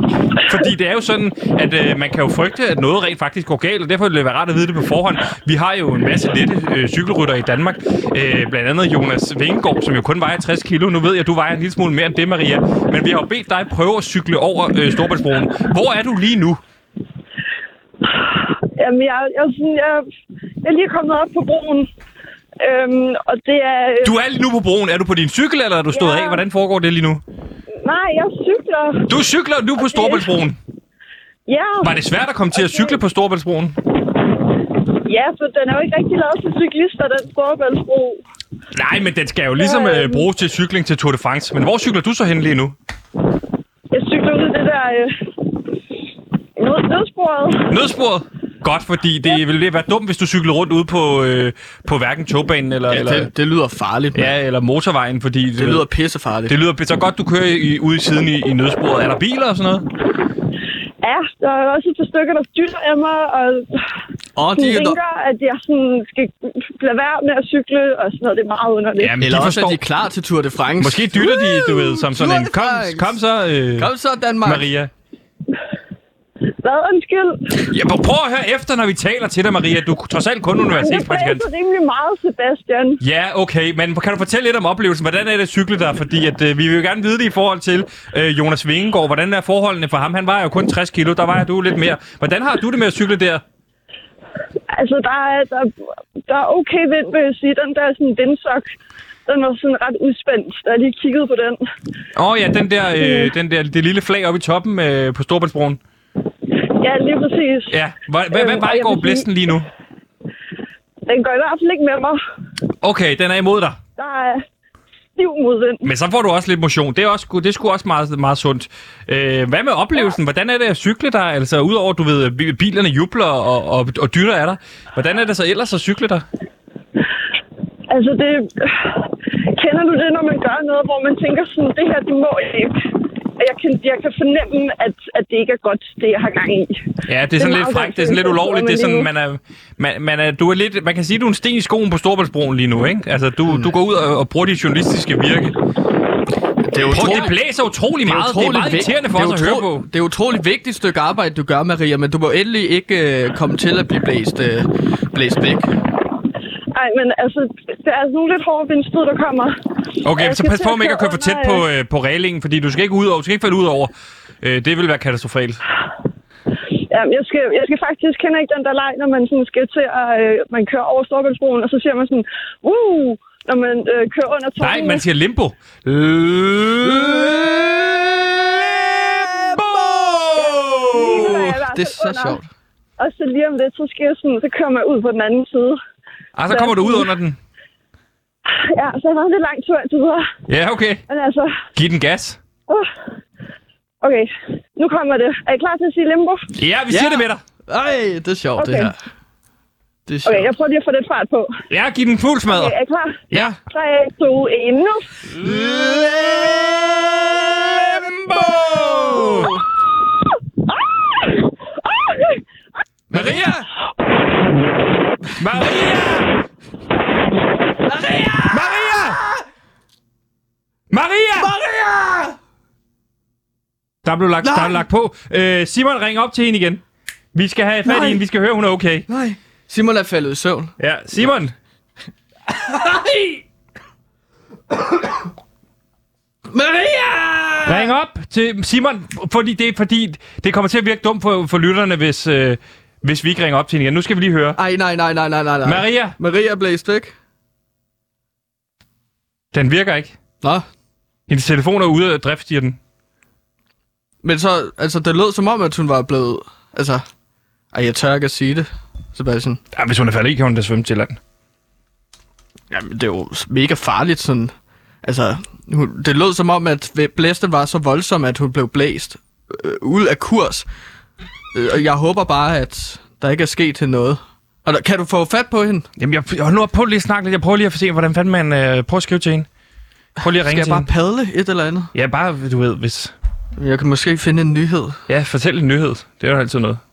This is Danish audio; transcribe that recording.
Fordi det er jo sådan, at øh, man kan jo frygte, at noget rent faktisk går galt, og derfor vil det være rart at vide det på forhånd. Vi har jo en masse lette øh, cykelrytter i Danmark, øh, blandt andet Jonas Vingegaard, som jo kun vejer 60 kilo. Nu ved jeg, at du vejer en lille smule mere end det, Maria. Men vi har jo bedt dig prøve at cykle over øh, Storebæltsbroen. Hvor er du lige nu? Jamen, jeg, jeg, er sådan, jeg, jeg er lige kommet op på broen. Øhm, og det er... Du er lige nu på broen. Er du på din cykel, eller er du stået Ja. af? Hvordan foregår det lige nu? Nej, jeg cykler. Du cykler nu på Storebæltsbroen. Ja, Var det svært at komme til at cykle på Storebæltsbroen? ja, for den er jo ikke rigtig lavet til cyklister, den storebæltsbro. Nej, men den skal jo ligesom øh, øhm. bruges til cykling til Tour de France. Men hvor cykler du så hen lige nu? Jeg cykler ud i det der... Øh, nød, nødsporet. Nødsporet? Godt, fordi det ville være dumt, hvis du cyklede rundt ude på, øh, på hverken togbanen eller, Ja, eller, det, det lyder farligt, ja, ja, eller motorvejen, fordi det lyder pissefarligt. det lyder så godt, du kører i, ude i siden i, i nødsporet. Er der biler og sådan noget? Ja, der er også et par stykker, der styrer af mig, og Åh, de er, tænker, at jeg sådan skal lad være med at cykle og sådan noget. Det er meget underligt. Ja, men Eller de også forstår... er de klar til Tour de France. Måske dytter de, du ved, som sådan en... Kom, kom så, øh, Kom så, Danmark. Maria. Hvad undskyld? Ja, prøv- at høre efter, når vi taler til dig, Maria. Du er trods alt kun universitetspraktikant. så rimelig meget, Sebastian. Ja, okay, men kan du fortælle lidt om oplevelsen? Hvordan er det at cykle der? Fordi at, øh, vi vil jo gerne vide det i forhold til øh, Jonas Vingegaard. Hvordan er forholdene for ham? Han var jo kun 60 kilo, der var du lidt mere. Hvordan har du det med at cykle der? Altså, der er, der, der er okay vind, vil jeg sige. Den der sådan vindsok, den var sådan ret udspændt, da jeg lige kiggede på den. Åh oh, ja, den der, øh, den der, det lille flag oppe i toppen øh, på Storbritannien. Ja, lige præcis. Ja, hvad, hvad, hvad Øhm, vej går blæsten lige nu? Den går i hvert fald ikke med mig. Okay, den er imod dig. Der er stiv modvind. Men så får du også lidt motion. Det er, også, det er sgu også meget, meget sundt. Øh, hvad med oplevelsen? Hvordan er det at cykle der? Altså, udover, du ved, bi- bilerne jubler og, og, og dytter er der. Hvordan er det så ellers at cykle der? Altså, det... Kender du det, når man gør noget, hvor man tænker sådan, det her, det må jeg ikke. Jeg kan, jeg kan fornemme, at, at det ikke er godt, det jeg har gang i. Ja, det er sådan meget lidt frækt. Det er sådan lidt ulovligt. Det er sådan, man er, man, man er, du er lidt, man kan sige, du er en sten i skoen på Storbæltsbroen lige nu, ikke? Altså, du, du går ud og, og bruger dit journalistiske virke. Det er Prøv, utroligt, det blæser utrolig meget. Det er meget irriterende for det er os at høre på. Det er et utroligt vigtigt stykke arbejde, du gør, Maria, men du må endelig ikke øh, komme til at blive blæst, øh, blæst væk. Nej, men altså, det er altså nogle lidt hårde vindstød, der kommer. Okay, Jeg så pas på med ikke at køre for tæt på, øh, på reglingen, fordi du skal ikke ud over, du skal ikke falde ud over. Øh, det vil være katastrofalt. Ja, jeg skal, jeg skal faktisk kende ikke den der leg, når man sådan skal til at øh, man kører over Storbæltsbroen, og så siger man sådan, uh, når man øh, kører under Nej, tårnene. man siger limbo. Limbo! Det er så sjovt. Og så lige om lidt, så skal jeg sådan, så kører man ud på den anden side. Ah, så kommer du ud under den. Ja, så har det en lang tur indtil videre. Ja, okay. Men altså, Giv den gas. uh, okay, nu kommer det. Er I klar til at sige limbo? Ja, vi siger det med dig. Ej, det er sjovt, det Okay. her. Det er sjovt. Okay, jeg prøver lige at få lidt fart på. Ja, giv den fuld smadre. Okay, er I klar? Ja. 3, 2, 1, nu. Limbo! Maria! Maria! Maria! Maria! Maria! Maria! Der blev lagt, der er lagt på. Øh, Simon, ring op til hende igen. Vi skal have fat i Nej. hende. Vi skal høre, hun er okay. Nej. Simon er faldet i søvn. Ja, Simon. Maria! Ring op til Simon, fordi det, fordi det kommer til at virke dumt for, for lytterne, hvis, øh, hvis vi ikke ringer op til hende igen. Nu skal vi lige høre. Ej, nej, nej, nej, nej, nej. nej. Maria, Maria blæst væk. den virker ikke. Nå. Hendes telefon er ude af drift, siger den. Men så, altså, det lød som om, at hun var blevet... Altså... Ej, jeg tør ikke at sige det, Sebastian. Ja, hvis hun er faldet i, kan hun da svømme til land. Jamen, det er jo mega farligt, sådan... Altså, hun, det lød som om, at blæsten var så voldsom, at hun blev blæst øh, ud af kurs. Øh, og jeg håber bare, at der ikke er sket til noget. Og der, kan du få fat på hende? Jamen, jeg, jeg nu prøv lige at snakke lidt. Jeg prøver lige at se, hvordan fanden man... Øh, prøv at skrive til hende. Prøv lige at Skal ringe jeg til bare hende. padle et eller andet? Ja, bare, du ved, hvis... Jeg kan måske finde en nyhed. Ja, fortæl en nyhed. Det er jo altid noget.